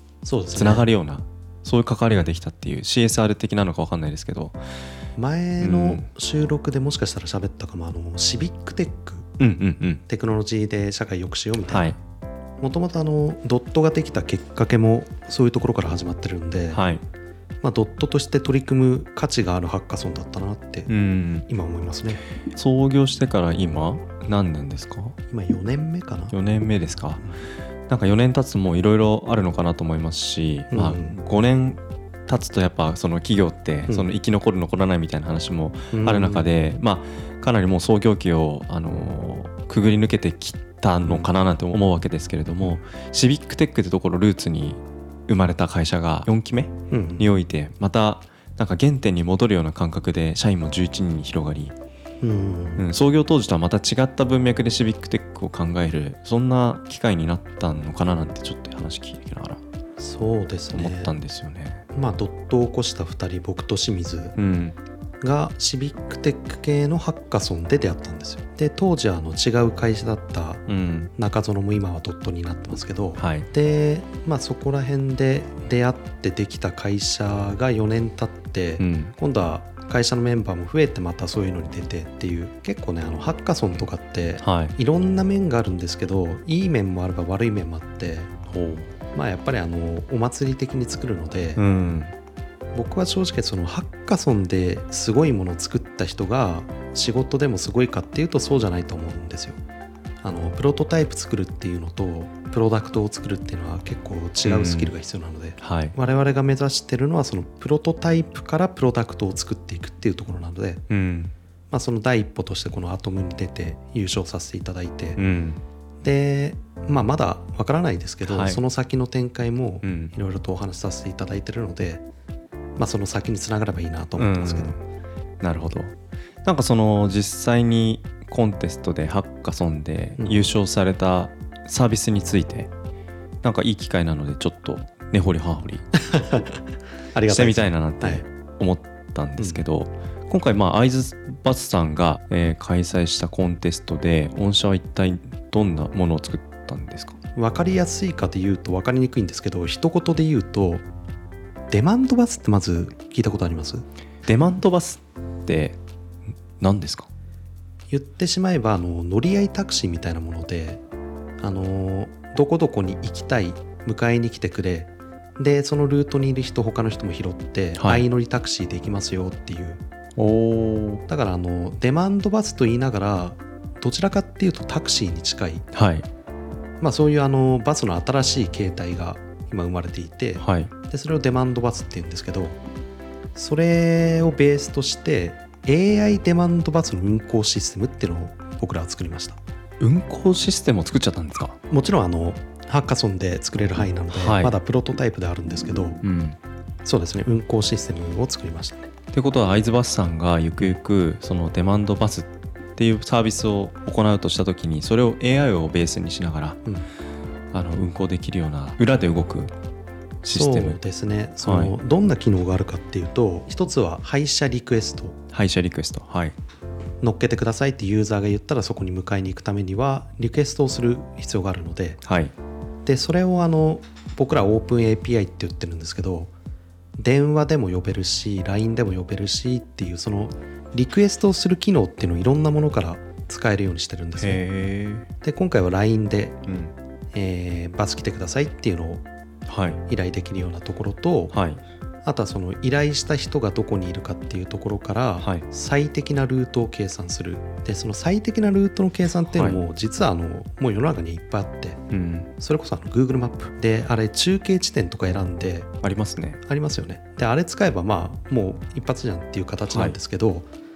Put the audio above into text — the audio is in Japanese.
そうですねつながるような、そういう関わりができたっていう CSR 的なのかわかんないですけど、前うのん収録でもしかしたら喋ったかもあのシビックテックうんうんテクノロジーで社会良くしようみうん、たはいい、なもともとあのドットができたきっかけもそういうところから始まってるんで、はい、まあ、ドットとして取り組む価値があるハッカソンだったなってうん、今思いますね創業してから今何年ですか今4年目かな4年目ですかなんか4年経つともいろいろあるのかなと思いますし、うんまあ、5年経つとやっぱその企業ってうんその生き残る残らないみたいな話もうんある中で、まあ、かなりもう創業期を、あのーくぐり抜けてきたのかななんて思うわけですけれどもシビックテックってところをルーツに生まれた会社が4期目うんにおいてまたなんか原点に戻るような感覚で社員も11人に広がりうんうん、創業当時とはまた違った文脈でシビックテックを考えるそんな機会になったのかななんてちょっと話聞きながらそうです思ねったんですよね。まあドットを起こした2人僕と清水うん、がシビックテック系のハッカソンで出会ったんですよで当時あの違う会社だったうん、中園も今はドットになってますけど、はい、で、まあ、そこら辺で出会ってできた会社が4年経って、うん、今度は会社のメンバーも増えてまたそういうのに出てっていう結構ねあのハッカソンとかってはい、いろんな面があるんですけどいい面もあれば悪い面もあってまあやっぱりあのお祭り的に作るので、うん、僕は正直そのハッカソンですごいものを作った人が仕事でもすごいかっていうとそうじゃないと思うんですよ。あのプロトタイプ作るっていうのとプロダクトを作るっていうのは結構違うスキルが必要なので、はい、我々が目指してるのはそのプロトタイプからプロダクトを作っていくっていうところなので、うん、まあ、その第一歩としてこのアトムに出て優勝させていただいて、うん、で、まあ、まだわからないですけど、はいその先の展開も、うんい、ろいろとお話しさせていただいてるので、まあ、その先につながればいいなと思ってますけど、うんなるほど。なんかその実際にコンテストでハッカソンで優勝されたサービスについて、なんかいい機会なのでちょっと根掘り葉掘りありがしたていでみすたいななんはいて思ったんですけど、今回まあ会津バスさんが、えー開催したコンテストで御社は一体どんなものを作ったんですか分かりやすいかで言うと分かりにくいんですけど一言で言うとデマンドバスってまず聞いたことありますデマンドバスって何ですか言ってしまえばあの乗り合いタクシーみたいなものであのどこどこに行きたい迎えに来てくれでそのルートにいる人他の人も拾って、はい相乗りタクシーで行きますよっていうおおだからあのデマンドバスと言いながらどちらかっていうとタクシーに近いはいまあ、そういうあのバスの新しい形態が今生まれていてはいでそれをデマンドバスっていうんですけどそれをベースとして AI デマンドバスの運行システムっていうのを僕らは作りました運行システムを作っちゃったんですかもちろんあのハッカソンで作れる範囲なので、はいまだプロトタイプであるんですけどうんそうですね運行システムを作りましたねってことは会津バスさんがゆくゆくそのデマンドバスっていうサービスを行うとした時にそれを AI をベースにしながら、うんあの運行できるような裏で動くシステそうムですねその、どんな機能があるかっていうと一つは配車リクエスト配車リクエストはい乗っけてくださいってユーザーが言ったらそこに迎えに行くためにはリクエストをする必要があるのではいでそれをあの僕らオープン API って言ってるんですけど電話でも呼べるし LINE でも呼べるしっていうそのリクエストをする機能っていうのをいろんなものから使えるようにしてるんですねへで今回は LINE で、えうんえーバス来てくださいっていうのをはい依頼できるようなところとはいあとはその依頼した人がどこにいるかっていうところからはい最適なルートを計算するでその最適なルートの計算っていうのも実はあのもう世の中にいっぱいあってうんそれこそあの Google マップであれ中継地点とか選んでありますねありますよねであれ使えばまあもう一発じゃんっていう形なんですけど、